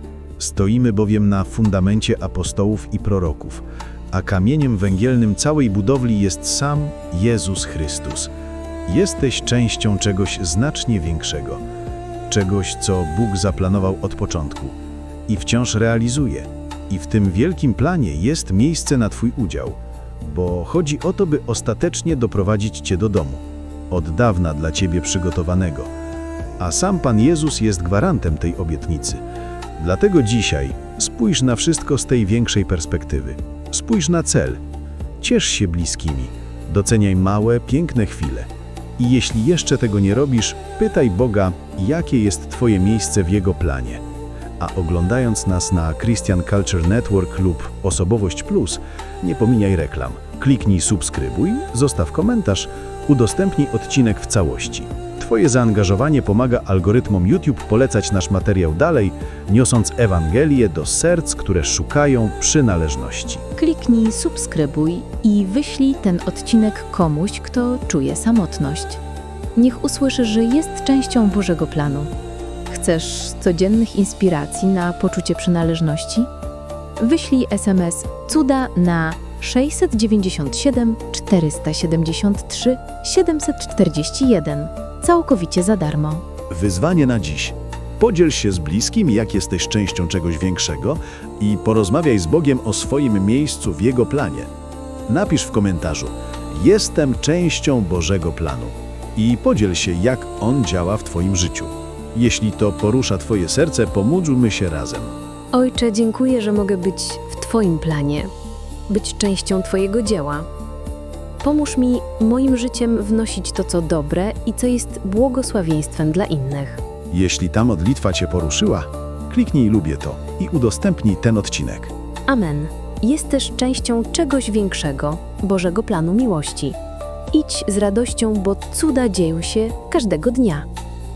Stoimy bowiem na fundamencie apostołów i proroków, a kamieniem węgielnym całej budowli jest sam Jezus Chrystus. Jesteś częścią czegoś znacznie większego czegoś, co Bóg zaplanował od początku i wciąż realizuje. I w tym wielkim planie jest miejsce na Twój udział, bo chodzi o to, by ostatecznie doprowadzić Cię do domu, od dawna dla Ciebie przygotowanego. A sam Pan Jezus jest gwarantem tej obietnicy. Dlatego dzisiaj spójrz na wszystko z tej większej perspektywy. Spójrz na cel. Ciesz się bliskimi. Doceniaj małe, piękne chwile. I jeśli jeszcze tego nie robisz, pytaj Boga, jakie jest Twoje miejsce w Jego planie. A oglądając nas na Christian Culture Network lub Osobowość Plus, nie pomijaj reklam. Kliknij subskrybuj, zostaw komentarz, udostępnij odcinek w całości. Twoje zaangażowanie pomaga algorytmom YouTube polecać nasz materiał dalej, niosąc Ewangelię do serc, które szukają przynależności. Kliknij subskrybuj i wyślij ten odcinek komuś, kto czuje samotność. Niech usłyszy, że jest częścią Bożego planu. Chcesz codziennych inspiracji na poczucie przynależności? Wyślij SMS cuda na 697 473 741 całkowicie za darmo. Wyzwanie na dziś. Podziel się z bliskim, jak jesteś częścią czegoś większego i porozmawiaj z Bogiem o swoim miejscu w Jego planie. Napisz w komentarzu: Jestem częścią Bożego planu i podziel się, jak On działa w Twoim życiu. Jeśli to porusza Twoje serce, pomódlmy się razem. Ojcze, dziękuję, że mogę być w Twoim planie, być częścią Twojego dzieła. Pomóż mi moim życiem wnosić to, co dobre i co jest błogosławieństwem dla innych. Jeśli ta modlitwa Cię poruszyła, kliknij lubię to i udostępnij ten odcinek. Amen. Jesteś częścią czegoś większego, Bożego planu miłości. Idź z radością, bo cuda dzieją się każdego dnia.